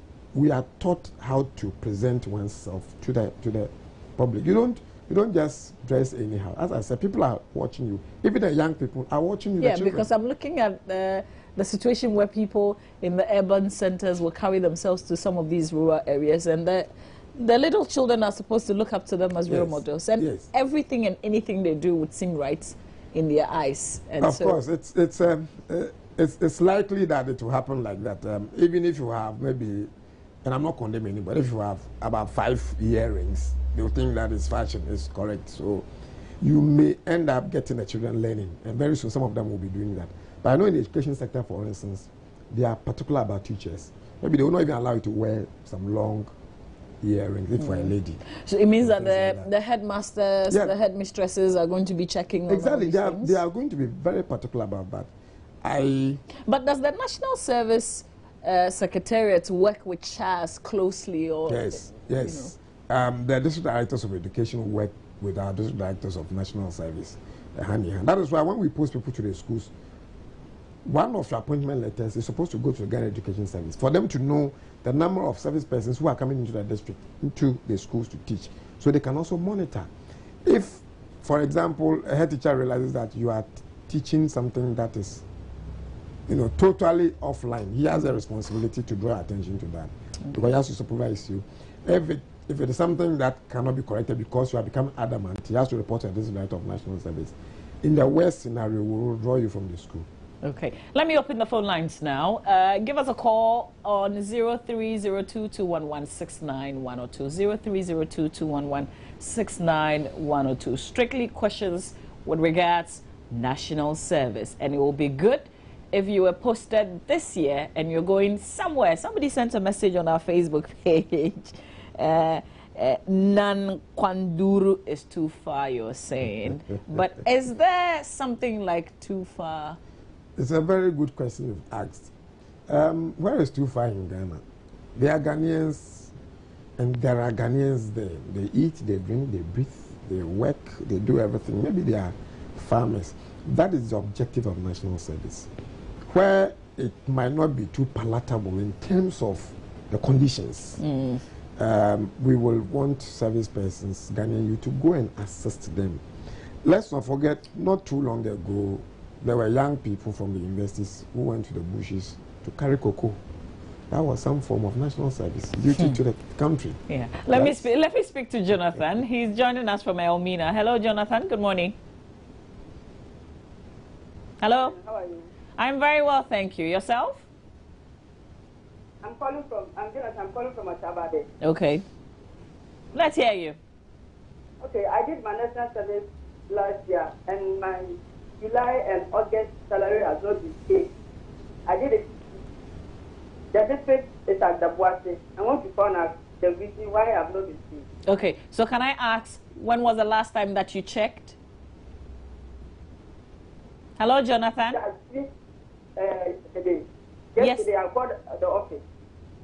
we are taught how to present oneself to the, to the public. You don't you don't just dress anyhow. As I said, people are watching you. Even the young people are watching you. Yeah, because I'm looking at the, the situation where people in the urban centers will carry themselves to some of these rural areas, and the, the little children are supposed to look up to them as yes. role models. And yes. everything and anything they do would seem right in their eyes. And of so course, it's, it's, um, uh, it's, it's likely that it will happen like that. Um, even if you have maybe, and I'm not condemning anybody, if you have about five earrings, you'll think that is fashion is correct. So you may end up getting the children learning, and very soon some of them will be doing that. But I know in the education sector, for instance, they are particular about teachers. Maybe they will not even allow you to wear some long earrings if mm. for a lady. So it means that the, like that. the headmasters, yeah. the headmistresses are going to be checking exactly. they are, they are going to be very particular about that. I. But does the National Service uh, Secretariat to work with CHAS closely, or yes, yes. You know? Um, the district directors of education work with our district directors of national service. uh, hand in hand. That is why when we post people to the schools, one of your appointment letters is supposed to go to the Ghana Education Service for them to know the number of service persons who are coming into the district, into the schools to teach, so they can also monitor. If, for example, a head teacher realizes that you are teaching something that is, you know, totally offline, he has a responsibility to draw attention to that okay. because he has to supervise you. If it if it is something that cannot be corrected because you have become adamant, he has to report to the Director of National Service. In the worst scenario, we will draw you from the school. Okay. Let me open the phone lines now. Uh, give us a call on 0302-211-6910. 0302-211-6910. Strictly questions with regards national service. And it will be good if you were posted this year and you're going somewhere. Somebody sent a message on our Facebook page. Uh, uh, Nan Kwanduru is too far, you're saying. but is there something like too far? It's a very good question you've asked. Um, where is too far in Ghana? There are Ghanaians, and there are Ghanaians there. They eat, they drink, they breathe, they work, they do everything. Maybe they are farmers. That is the objective of national service. Where it might not be too palatable in terms of the conditions. Mm. Um, we will want service persons, Ghanaian you, to go and assist them. Let's not forget, not too long ago, there were young people from the universities who went to the bushes to carry cocoa. That was some form of national service, duty hmm. to the country. Yeah. Let me, speak, let me speak to Jonathan. He's joining us from Elmina. Hello, Jonathan. Good morning. Hello. How are you? I'm very well, thank you. Yourself? I'm calling from, I'm Jonathan, I'm calling from Achabade. Okay. Let's hear you. Okay, I did my national service last year, and my July and August salary has not been paid. I did it. The district is at the Boise. I want to find out the reason why I have not been paid. Okay, so can I ask, when was the last time that you checked? Hello, Jonathan? Yeah, uh, yesterday. Yesterday yes. I called the office.